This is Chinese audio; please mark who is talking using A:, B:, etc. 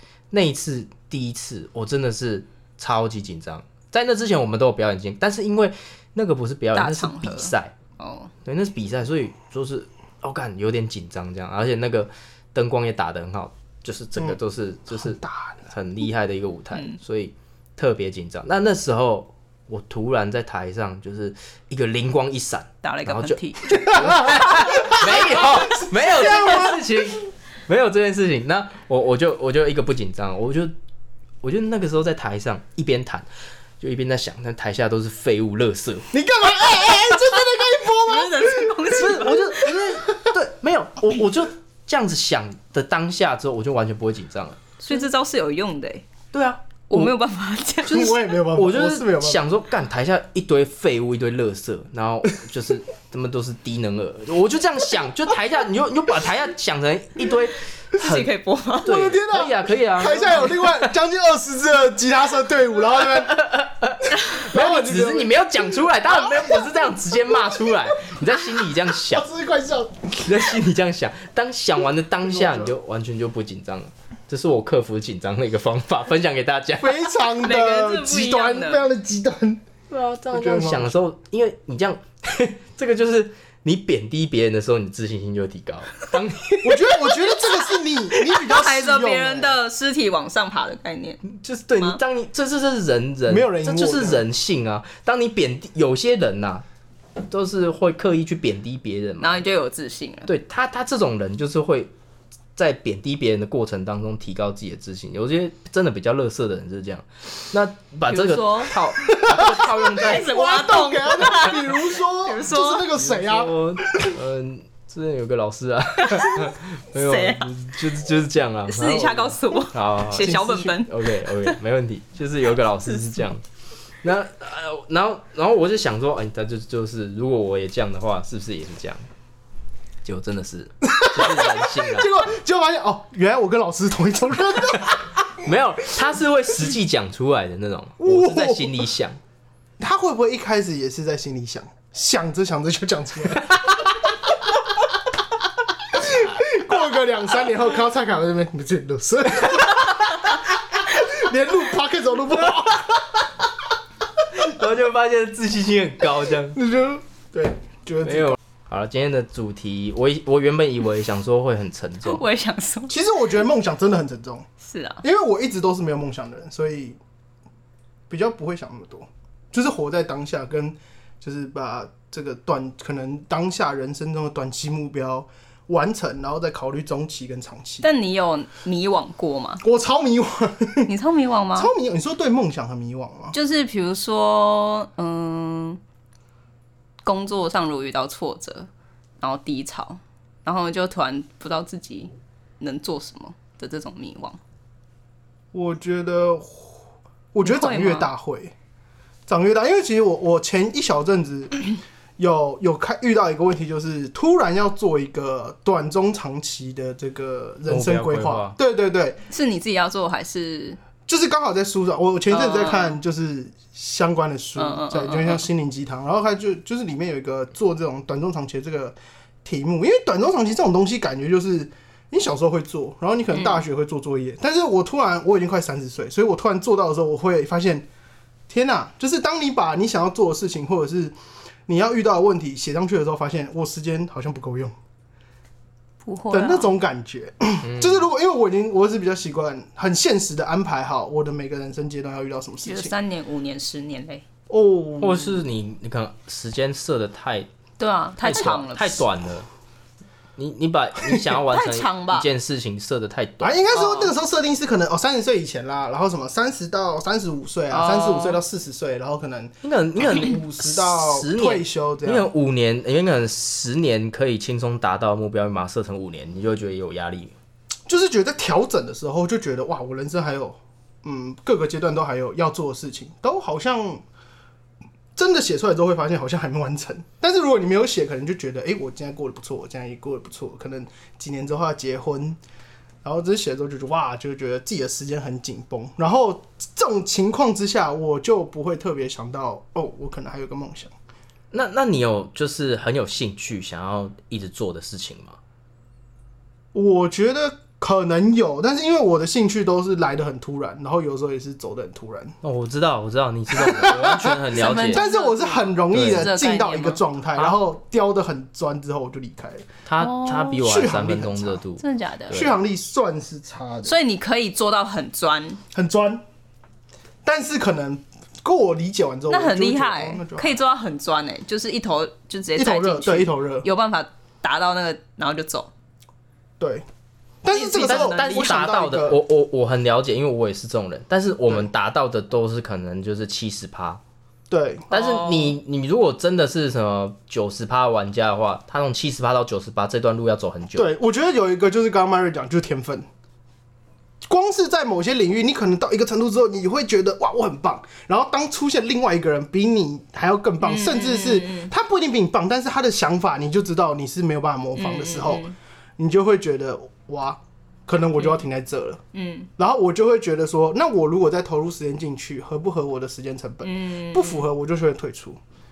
A: 那一次第一次我真的是超级紧张。在那之前我们都有表演经验，但是因为那个不是表演，
B: 大
A: 那是
B: 场合
A: 比赛，
B: 哦，
A: 对，那是比赛，所以就是哦，感有点紧张这样，而且那个灯光也打得很好，就是整个都是、
B: 嗯
A: 就是
C: 大
A: 很厉害的一个舞台，所以特别紧张。那那时候我突然在台上就是一个灵光一闪，
B: 打了一个
A: 然后
B: 喷
A: 就
B: 嚏，
A: 没有，没有这件事情，没有这件事情。那我我就我就一个不紧张，我就我就那个时候在台上一边弹，就一边在想，那台下都是废物、垃圾。
C: 你干嘛？哎哎哎，这真的可以播吗？
B: 人身攻
A: 不
B: 击
A: 是，我就因为对，没有，我我就这样子想的当下之后，我就完全不会紧张了。
B: 所以这招是有用的欸，
A: 对啊，
B: 我没有办法这样。
C: 就是我也没有办法，
A: 我
C: 哦我
A: 就是
C: 没有办法。
A: 想说，干台下一堆废物，一堆垃圾，然后就是他们都是低能儿，我就这样想，就台下你就你就把台下想成一堆
B: 自己
A: 很
B: 可以播吗？
A: 对，
C: 我的天哪
A: 可以啊，可以啊，
C: 台下有另外将近二十支的吉他社队伍，然后 那边
A: 没有，只是你没有讲出来，当然没有，不是这样直接骂出来， 你在心里这样想
C: 老，师快笑。
A: 你在心里这样想，当想完的当下，你就完全就不紧张了。这是我克服紧张的一个方法，分享给大家。
C: 非常
B: 每个人
C: 的
B: 是不一
C: 极
B: 样
C: 端，
B: 的
C: 非常的极端。
A: 对啊，这样
C: 我觉得很好
A: 想的时候，因为你这样， 这个就是你贬低别人的时候，你自信心就会提高。当你
C: 我觉得，我觉得这个是你，你 比较
B: 抬
C: 适
B: 着
C: 用
B: 别人
C: 欸。
B: 的尸体往上爬的概念，
A: 就是对你
B: 吗，
A: 当你这这这是人人，
C: 没有人赢
A: 这
C: 我
A: 就是
C: 的
A: 人性啊。当你贬低有些人呐、都是会刻意去贬低别人嘛。
B: 然后你就有自信了。
A: 对他，他这种人就是会在贬低别人的过程当中提高自己的自信。有些真的比较乐色的人是这样，那把这
B: 比
A: 个
B: 如说
A: 套把这个套用 在
B: 开始
C: 挖
B: 挖
C: 洞
B: 洞
C: 给，他们，比如说，
B: 比如说
C: 就是那个谁 啊，
A: 说嗯。之前有个老师啊， 没有，
B: 谁啊
A: 就就是就是这样啊。
B: 私底下告诉我，
A: 好，好好
B: 写小本 本。
A: OK OK，没问题。就是有一个老师是这样，那呃，然后然后我就想说，哎、他就就是如果我也这样的话，是不是也是这样？结果真的是，就是人性啊
C: 结。果结果发现哦，原来我跟老师是同一种人。
A: 没有，他是会实际讲出来的那种，我是在心里想。
C: 他会不会一开始 也是在心里想，想着想着就讲出来？个两三年后看到蔡凯文这边，你们这都是， 连录 p o c a s t 都录不好，
A: 然后就发现自信心很高，这样。
C: 你就对，觉得自
A: 没
C: 己
A: 有。好了，今天的主题，我以我原本以为想说会很沉重，
B: 我也想说，
C: 其实我觉得梦想真的很沉重，
B: 是啊，
C: 因为我一直都是没有梦想的人，所以比较不会想那么多，就是活在当下，跟就是把这个短可能当下人生中的短期目标完成，然后再考虑中期跟长期。
B: 但你有迷惘过 吗？
C: 我超迷惘，
B: 你超迷惘吗？
C: 超迷惘。你说对梦想很迷惘吗？
B: 就是比如说，嗯，工作上如果遇到挫折，然后低潮，然后就突然不知道自己能做什么的这种迷惘。
C: 我觉得，我觉得
B: 你会
C: 长越
B: 吗
C: 大会，长越大，因为其实我我前一小阵子 有有看遇到一个问题，就是突然要做一个短中长期的这个人生
A: 目标规
C: 规
A: 划
C: 划，对对对，
B: 是你自己要做还是
C: 就是刚好在书上，我我前一阵子在
B: 嗯
C: 看就是相关的书
B: 嗯嗯嗯，
C: 对，
B: 嗯
C: 就像心灵鸡汤，然后它就就是里面有一个做这种短中长期的这个题目，因为短中长期这种东西感觉就是你小时候会做，然后你可能大学会做作业，但是我突然我已经快三十岁，所以我突然做到的时候，我会发现，天哪、就是当你把你想要做的事情或者是你要遇到的问题写上去的时候，发现我时间好像不够用。
B: 不会、
C: 的
B: 啊？
C: 那种感觉。
A: 嗯
C: 就是如果因为我已经我是比较习惯很现实的安排好我的每个人生阶段要遇到什么
B: 觉
C: 事
B: 得
C: 情
B: 三年、五年、十年嘞？
C: 哦，
A: 或是你你可能时间设的太
B: 对啊，太
A: 短
B: 长了，
A: 太短了。你你把你想要完
B: 太
A: 成
B: 长吧
A: 一件事情设的太短，
C: 啊，应该说那个时候设定是可能哦三十岁以前啦，然后什么三十到三十五岁啊，
B: 哦
C: 三十五岁到四十岁，然后可能
A: 你可 能你可能
C: 五十到
A: 十
C: 退
A: 年，
C: 休这
A: 你可能
C: 样。
A: 五年，你可能十年可以轻松达到的目标，你把它设成五年，你就会觉得有压力。
C: 就是觉得在调整的时候就觉得哇，我人生还有嗯各个阶段都还有要做的事情，都好像。真的写出来之后会发现好像还没完成，但是如果你没有写，可能就觉得，哎、我现在过得不错，我现在也过得不错，可能几年之后要结婚，然后只是写了之后就觉得哇，就觉得自己的时间很紧绷，然后这种情况之下，我就不会特别想到，哦，我可能还有个梦想。
A: 那那你有就是很有兴趣想要一直做的事情吗？
C: 我觉得可能有，但是因为我的兴趣都是来的很突然，然后有时候也是走的很突然。
A: 哦，我知道，我知道， 你知道，我完全很了
B: 身份
A: 解
B: 证。
C: 但是我是很容易
B: 对
C: 的进到一个状
A: 这
C: 态，
A: 个概念吗
C: 然后雕的很专之后我就离开了。
A: 他
C: 哦
A: 他比我还
C: 续航
A: 三
C: 力
A: 分
C: 很
A: 钟
C: 长
A: 热度，
B: 真的假的？
C: 续航力算是差的，
B: 所以你可以做到很专，
C: 很专，但是可能跟我理解完之后，
B: 那
C: 我
B: 很
C: 就会
B: 厉
C: 觉得
B: 害欸
C: 哦那就，好
B: 可以做到很专哎，就是一头就直接
C: 一
B: 栽
C: 头热，
B: 进
C: 对，一
B: 去，
C: 头热，
B: 有办法达到那个，然后就走。
C: 对。但是这个时
A: 但是
C: 候，
A: 但是
C: 我
A: 达
C: 想
A: 到
C: 一
A: 的，
C: 个，
A: 我我我很了解，因为我也是这种人。但是我们达到的都是可能就是七十
C: 哦
A: 趴，
C: 对，
A: 但是你你如果真的是什么九十趴玩家的话，他从七十趴到九十趴这段路要走很久。
C: 对，我觉得有一个就是刚刚 Mary 讲，就是天分。光是在某些领域，你可能到一个程度之后，你会觉得哇，我很棒。然后当出现另外一个人比你还要更棒，甚至是他不一定比你棒，但是他的想法你就知道你是没有办法模仿的时候，你就会觉得哇，可能我就要停在这了。
B: 嗯，
C: 然后我就会觉得说，那我如果再投入时间进去，合不合我的时间成本？不符合我就会退出。